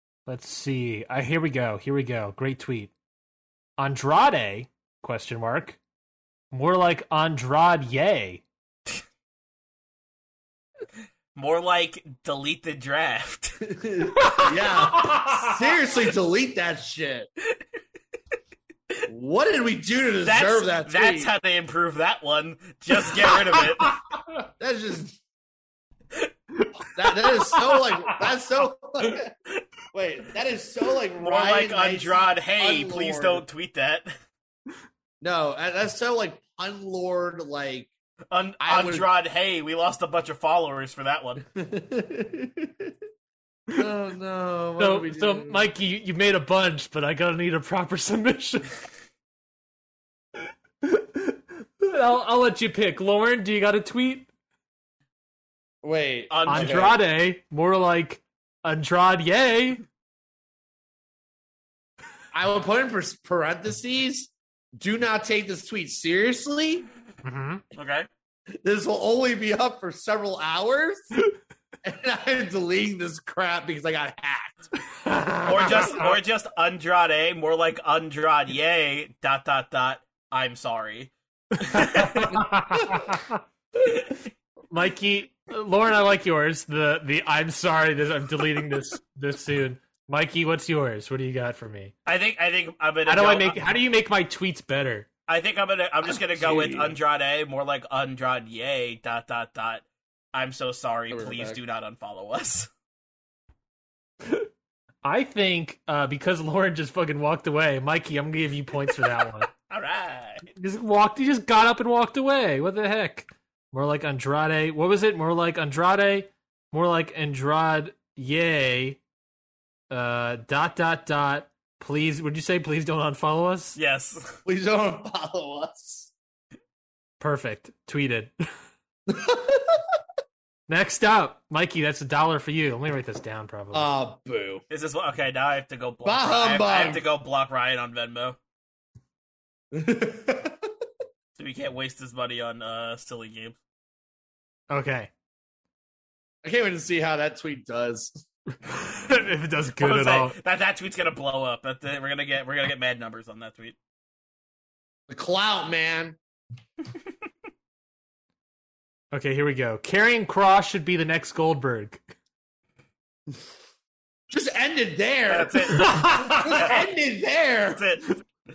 let's see. Uh, here we go. Here we go. Great tweet. Andrade? Question mark. More like Andrade. More like delete the draft. yeah. Seriously, delete that shit. What did we do to deserve that? that's tweet? how they improve that one. Just get rid of it. That's just that. That is so like. That's so. wait, that is so like. More like Ryan Knight's- Andrade, hey, Unlord. please don't tweet that. No, that- that's so like unlord like. Un- I would- Andrade, hey, we lost a bunch of followers for that one. oh no! What did So, we so do? Mikey, you, you made a bunch, but I gotta need a proper submission. I'll, I'll let you pick. Lauren, do you got a tweet? wait, And- okay. Andrade, more like Andrade. Yay! I will put in pers- parentheses. Do not take this tweet seriously. Mm-hmm. Okay. This will only be up for several hours. And I'm deleting this crap because I got hacked. Or just or just Andrade, more like Andrade, yay, dot dot dot. I'm sorry. Mikey, Lauren, I like yours. The the I'm sorry that I'm deleting this this soon. Mikey, what's yours? What do you got for me? I think I think I'm gonna How do go, I make? How do you make my tweets better? I think I'm gonna I'm just gonna go with Gee. Andrade, more like Andrade, yay, dot dot dot. I'm so sorry, Oh, we're please back. do not unfollow us. I think uh, because Lauren just fucking walked away, Mikey, I'm gonna give you points for that one. Alright. Just walked. He just got up and walked away. What the heck? More like Andrade. What was it? More like Andrade. More like Andrade. Yay. Uh. Dot. Dot. Dot. Please. Would you say please don't unfollow us? Yes. Please don't follow us. Perfect. Tweeted. Next up, Mikey. That's a dollar for you. Let me write this down. Probably. Uh, Ah, boo. Is this what okay, now I have to go block Bah Ryan. I have humbug. to go block Ryan on Venmo. That's So we can't waste his money on uh silly games. okay. I can't wait to see how that tweet does. if it does good at What was I- all. That that tweet's gonna blow up. That, that- we're gonna get we're gonna get mad numbers on that tweet. The clout, man. Okay. Here we go. Carrying Cross should be the next Goldberg. Just ended there. That's it. Just That's ended there. it.